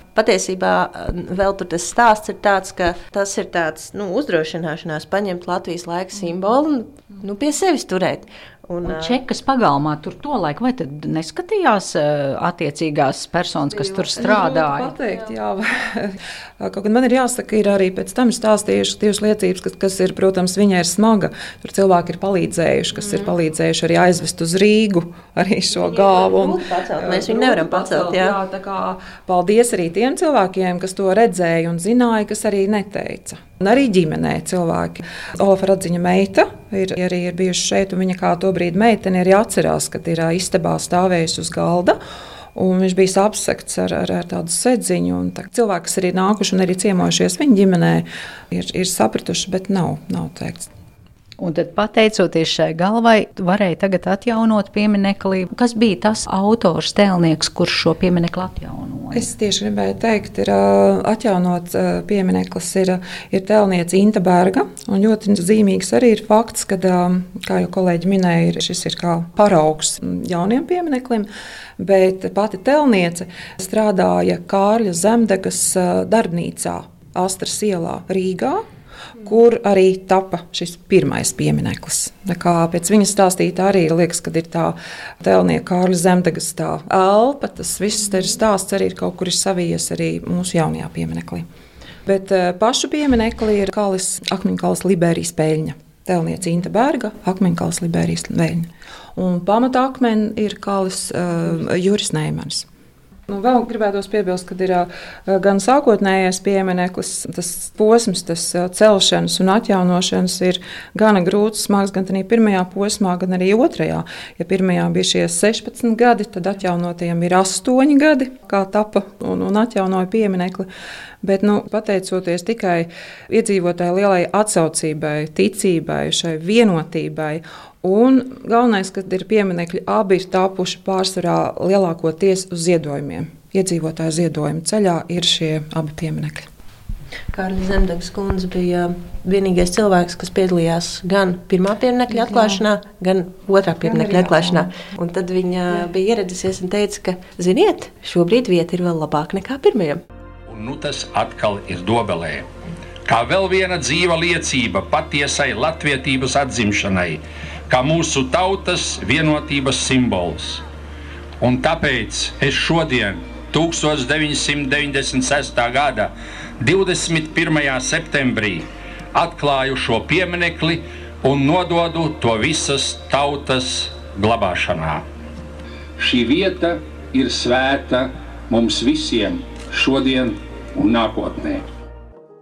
Patiesībā vēl tur tas stāsts ir tāds, ka tas ir tāds nu, uzdrošināšanās paņemt Latvijas laika simbolu un nu, pie sevis turēt. Un, un Čekas pagalmā tur to laiku, vai tad neskatījās attiecīgās personas, kas tur strādāja? Pateikt, jā. Kaut gan man ir jāsaka, ir arī pēc tam stāstījuši tieši liecības, kas, kas ir, protams, viņai ir smaga. Tur cilvēki ir palīdzējuši, kas mm. ir palīdzējuši arī aizvest uz Rīgu arī šo galvu. Un, pacelt. Mēs viņu nevaram pacelt. Jā. Jā, kā, paldies arī tiem cilvēkiem, kas to redzēja un zināja, kas arī neteica. Un arī ģimenē cilvēki. Olafa Radziņa meita ir arī ir bijusi šeit, un viņa kā to brīdi meitene arī atcerās, kad ir istabā stāvējusi uz galda. Un viņš bija apsekts ar, ar, ar tādu sēdziņu. Cilvēki, kas arī nākuši un arī ciemojušies viņa ģimenē, ir, ir sapratuši, bet nav, nav teikts. Un tad, pateicoties šai galvai, varēja tagad atjaunot pieminiekli. Kas bija tas autors, tēlnieks, kurš šo pieminekli atjaunoja? Es tieši gribēju teikt, ir atjaunots piemineklis, ir, ir tēlniece Inta Berga. Ļoti zīmīgs arī ir fakts, ka, kā jau kolēģi minēja, šis ir kā paraugs jauniem piemineklim. Bet pati tēlniece strādāja Kārļa Zemdegas darbnīcā Astras ielā Rīgā kur arī tapa šis pirmais piemineklis. Pēc viņas stāstīta, arī liekas, ka ir tā tēlnieka Kārļa Zemdegas tā elpa. Tas viss ir stāsts arī ir kaut kur ir savijies arī mūsu jaunajā pieminekli. Bet uh, pašu pieminekli ir Kalis Akmeņkalas Liberijas peļņa. Tēlniece Inta Berga, Akmeņkalas Liberijas peļņa. Un pamata akmeni ir Kalis uh, Juris Neimans. Nu, vēl gribētos piebilst, ka ir gan sākotnējais piemineklis, tas posms, tas celšanas un atjaunošanas ir gana grūts, smags gan pirmajā posmā, gan arī otrajā. Ja pirmajā bija šie 16 gadi, tad atjaunotajiem ir 8 gadi, kā tapa un, un atjaunoja pieminekli. Bet, nu, pateicoties tikai iedzīvotāju lielai atsaucībai, ticībai, šai vienotībai Un galvenais, ka ir pieminekļi, abi ir tapuši pārsvarā lielākoties uz ziedojumiem. Iedzīvotāju ziedojumu ceļā ir šie abi pieminekļi. Kārlis Zemdegs kundze bija vienīgais cilvēks, kas piedalījās gan pirmā pieminiekļa atklāšanā, gan otrā pieminiekļa atklāšanā. Un tad viņa jā. bija ieradusies un teica, ka, ziniet, šobrīd vieta ir vēl labāka nekā pirmajam. Un nu tas atkal ir dobelē. Kā vēl viena dzīva liecība patiesai latvietības atzimšanai, kā mūsu tautas vienotības simbols. Un tāpēc es šodien, 1996. gada 21. septembrī, atklāju šo pieminekli un nododu to visas tautas glabāšanā. Šī vieta ir svēta mums visiem šodien un nākotnē.